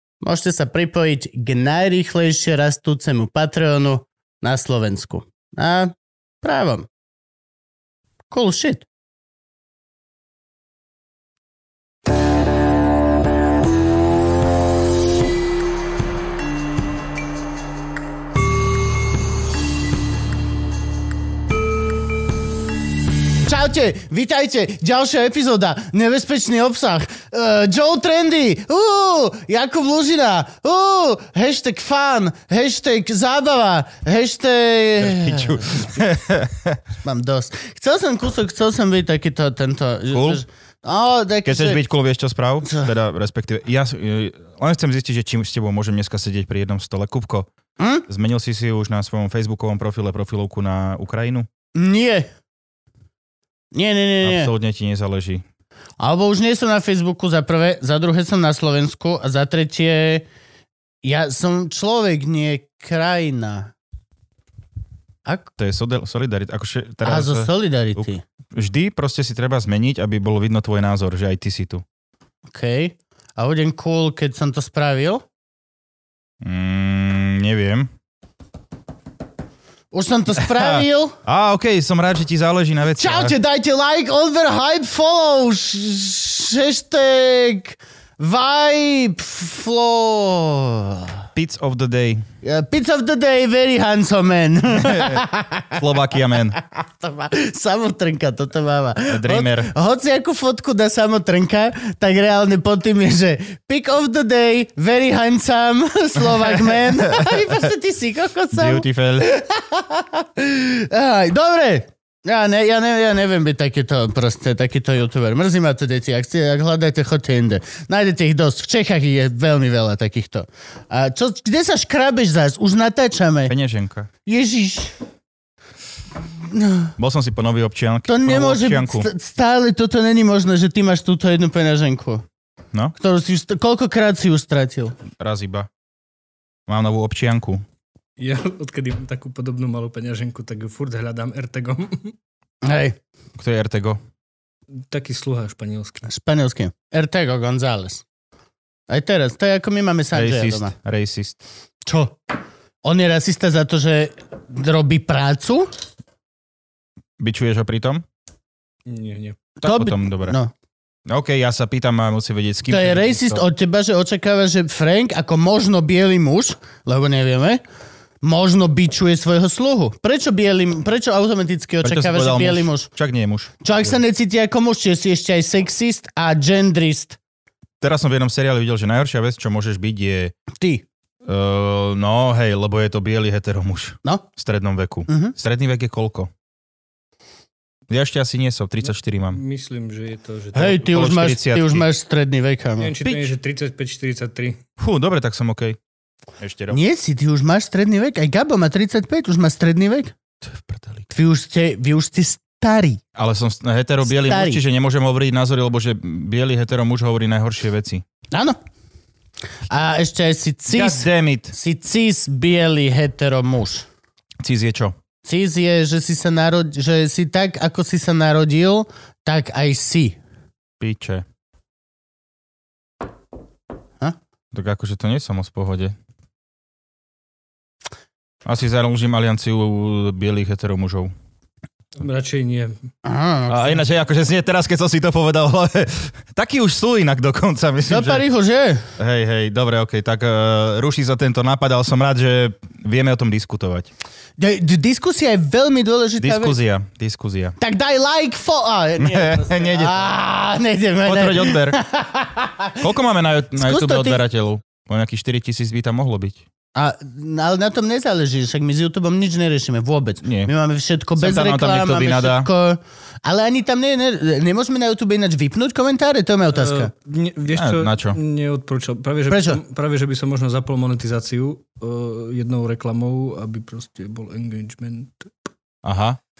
môžete sa pripojiť k najrýchlejšie rastúcemu Patreonu na Slovensku. A právom. Cool shit. Čaute, vitajte, ďalšia epizóda, nebezpečný obsah, uh, Joe Trendy, uh, Jakub Lužina, uh, hashtag fan, hashtag zábava, hashtag... Piču. Eh. Mám dosť. Chcel som kúsok, chcel som byť takýto, tento... Cool? že- No, tak, Keď chceš byť cool, vieš čo správ? Čo? Teda respektíve, ja s- e, len chcem zistiť, že čím s tebou môžem dneska sedieť pri jednom stole. Kupko, Hm? zmenil si si už na svojom facebookovom profile profilovku na Ukrajinu? Nie. Nie, nie, nie, nie. Absolútne ti nezáleží. Alebo už nie som na Facebooku za prvé, za druhé som na Slovensku a za tretie ja som človek, nie krajina. Ak? To je sodel- solidarita. A Akože teraz zo e, Solidarity. vždy proste si treba zmeniť, aby bol vidno tvoj názor, že aj ty si tu. OK. A budem cool, keď som to spravil. Mm, neviem. Už som to spravil. Á, okej, som rád, že ti záleží na veci. Čaute, dajte like, over, hype, follow, š- š- hashtag, vibe, flow. Pits of the day. Uh, Pizza of the day, very handsome man. Slovakia man. to má, samotrnka, toto máva. Dreamer. Hoc, hoci akú fotku dá samotrnka, tak reálne pod tým je, že pick of the day, very handsome, Slovak man. A vy proste ty si kokos sam. Beautiful. Aj, dobre. Ja, ne, ja, ne, ja neviem byť takýto proste, takýto youtuber. Mrzí ma to, deti. Ak, ste, ak hľadáte, chodte inde. Nájdete ich dosť. V Čechách ich je veľmi veľa takýchto. A čo, kde sa škrabeš zás? Už natáčame. Peneženka. Ježiš. Bol som si po nový občianky. To po novú nemôže byť občianku. st- stále, toto není možné, že ty máš túto jednu peňaženku. No. Ktorú si už, koľkokrát si ju stratil? Raz iba. Mám novú občianku. Ja odkedy mám takú podobnú malú peňaženku, tak ju furt hľadám RTGom. Hej, Kto je RTGO? Taký sluha španielský. španielský. Ertego González. Aj teraz, to je ako my máme Sanjaya Racist. doma. Racist. Čo? On je rasista za to, že robí prácu? Bičuješ ho pritom? Nie, nie. Tak To by- potom, dobre. No. No, OK, ja sa pýtam a musím vedieť, s kým... to je sedíš, racist to- od teba, že očakáva, že Frank, ako možno biely muž, lebo nevieme, možno bičuje svojho sluhu. Prečo, biely, prečo automaticky Preto si očakáva, že povedal biely muž? Čak nie je muž. Človek sa necíti ako muž, čiže si ešte aj sexist a gendrist. Teraz som v jednom seriáli videl, že najhoršia vec, čo môžeš byť, je... Ty. Uh, no, hej, lebo je to biely heteromuž No. v strednom veku. Mhm. Stredný vek je koľko? Ja ešte asi nie som, 34 mám. Myslím, že je to, že... To... Hej, ty Okolo už, máš, ty 40. už máš stredný vek, áno. Neviem, či to nie je, že 35-43. Fú, dobre, tak som OK. Ešte raz. Nie si, ty už máš stredný vek. Aj Gabo má 35, už má stredný vek. To je v prdeli. Vy už ste, vy už ste starí. Ale som hetero biely Starý. muž, čiže nemôžem hovoriť názory, lebo že biely hetero muž hovorí najhoršie veci. Áno. A ešte aj si God cis, damn it. si cis bielý hetero muž. Cis je čo? Cis je, že si sa narod, že si tak, ako si sa narodil, tak aj si. Piče. Ha? Tak akože to nie som moc v pohode. Asi založím alianciu bielých hetero mužov. Radšej nie. Aha. A ináč, hej, akože znie teraz, keď som si to povedal, ale takí už sú inak dokonca, myslím, Zopár že... ich už je. Hej, hej, dobre, okej, tak uh, ruší za tento nápad, ale som rád, že vieme o tom diskutovať. D- d- Diskusia je veľmi dôležitá. vec. Diskúzia, diskúzia. Tak daj like, fo... A, nie, proste. Nejde. Á, nejdeme, ne. Potvrď odber. Koľko máme na, na Skús YouTube to ty. odberateľov? Po nejakých 4 tisíc by tam mohlo byť. A, no, ale na tom nezáleží, však my s YouTube nič neriešime vôbec. Nie. My máme všetko Sem bez tam nám reklám, tam niekto máme vynadá. všetko... Ale ani tam ne, ne, nemôžeme na YouTube ináč vypnúť komentáre? To je moja otázka. Eh, ne, vieš Ne, čo? na čo? Neodporúčal. Práve, že Prečo? By som, práve, že by som možno zapol monetizáciu uh, jednou reklamou, aby proste bol engagement. Aha.